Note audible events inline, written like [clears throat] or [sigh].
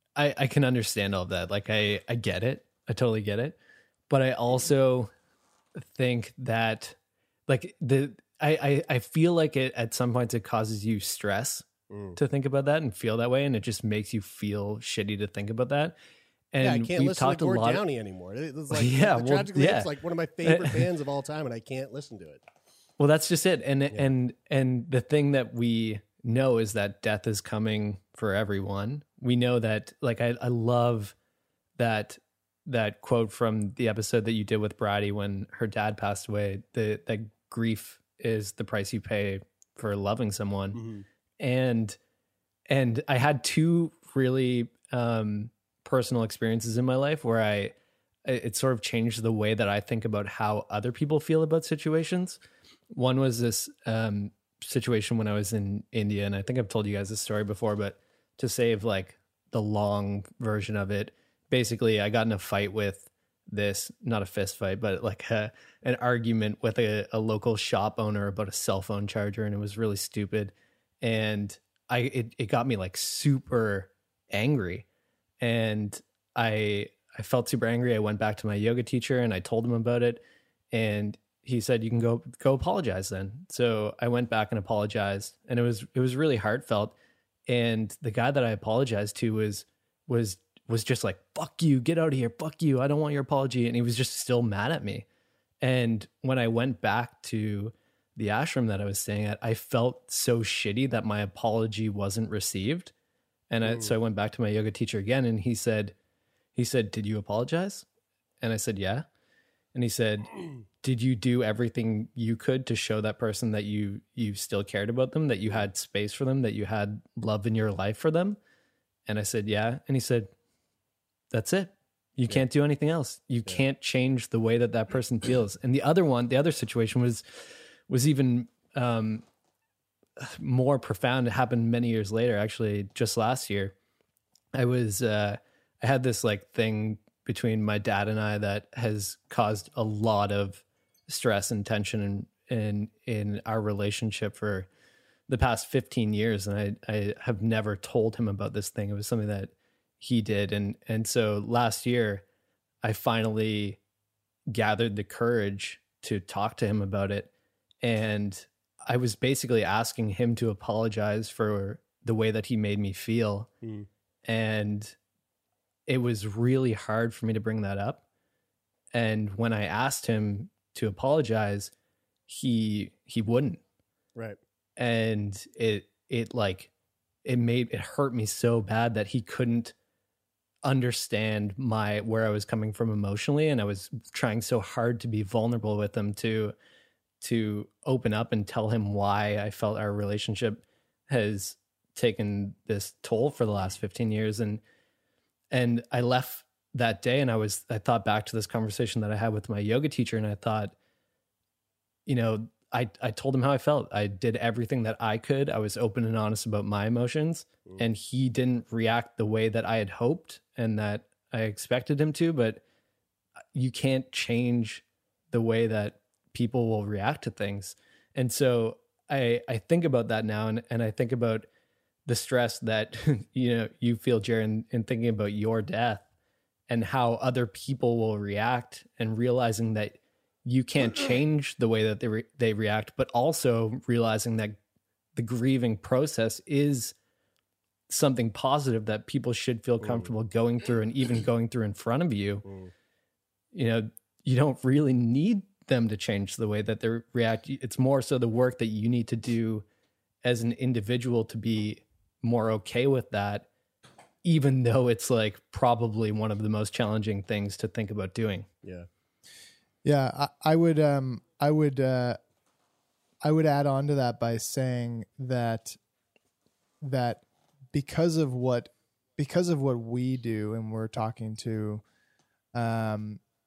I, I can understand all of that. Like I, I get it. I totally get it. But I also think that like the I, I, I feel like it at some points it causes you stress Mm. to think about that and feel that way and it just makes you feel shitty to think about that. And yeah, I can't listen to Gord Downie anymore. It's [laughs] like Yeah, well, yeah. Lips, like one of my [laughs] favorite bands of all time, and I can't listen to it. Well, that's just it. And and and the thing that we know is that death is coming for everyone. We know that like I, I love that that quote from the episode that you did with Bridie when her dad passed away. The that grief is the price you pay for loving someone. Mm-hmm. And and I had two really um personal experiences in my life where I it sort of changed the way that I think about how other people feel about situations. One was this um, situation when I was in India, and I think I've told you guys this story before, but to save like the long version of it, basically, I got in a fight with this not a fist fight, but like a, an argument with a, a local shop owner about a cell phone charger, and it was really stupid. And I it, it got me like super angry, and I I felt super angry. I went back to my yoga teacher and I told him about it, and he said you can go go apologize then. So I went back and apologized, and it was it was really heartfelt. And the guy that I apologized to was was was just like fuck you, get out of here, fuck you, I don't want your apology, and he was just still mad at me. And when I went back to the ashram that I was staying at, I felt so shitty that my apology wasn't received. And I, so I went back to my yoga teacher again, and he said, he said, "Did you apologize?" And I said, "Yeah." And he said, [clears throat] "Did you do everything you could to show that person that you you still cared about them, that you had space for them, that you had love in your life for them?" And I said, "Yeah." And he said, "That's it. You can't do anything else. You can't change the way that that person feels." And the other one, the other situation was was even um, more profound. It happened many years later, actually, just last year. I was uh, I had this like thing between my dad and I that has caused a lot of stress and tension in in, in our relationship for the past 15 years and I I have never told him about this thing. It was something that he did and and so last year I finally gathered the courage to talk to him about it and I was basically asking him to apologize for the way that he made me feel. Hmm. And it was really hard for me to bring that up. And when i asked him to apologize he he wouldn't. Right. and it it like it made it hurt me so bad that he couldn't understand my where I was coming from emotionally. And I was trying so hard to be vulnerable with him to to open up and tell him why I felt our relationship has taken this toll for the last 15 years and and I left that day and I was I thought back to this conversation that I had with my yoga teacher and I thought you know I I told him how I felt. I did everything that I could. I was open and honest about my emotions and he didn't react the way that I had hoped and that I expected him to, but uh, you can't change the way that people will react to things. And so I I think about that now and, and I think about the stress that [laughs] you know you feel Jared in, in thinking about your death and how other people will react and realizing that you can't mm-hmm. change the way that they re- they react but also realizing that the grieving process is something positive that people should feel mm. comfortable going through and even [clears throat] going through in front of you. Mm. You know you don't really need them to change the way that they react it's more so the work that you need to do as an individual to be more okay with that even though it's like probably one of the most challenging things to think about doing Yeah. Yeah, I, I would um I would uh I would add on to that by saying that that because of what because of what we do and we're talking to um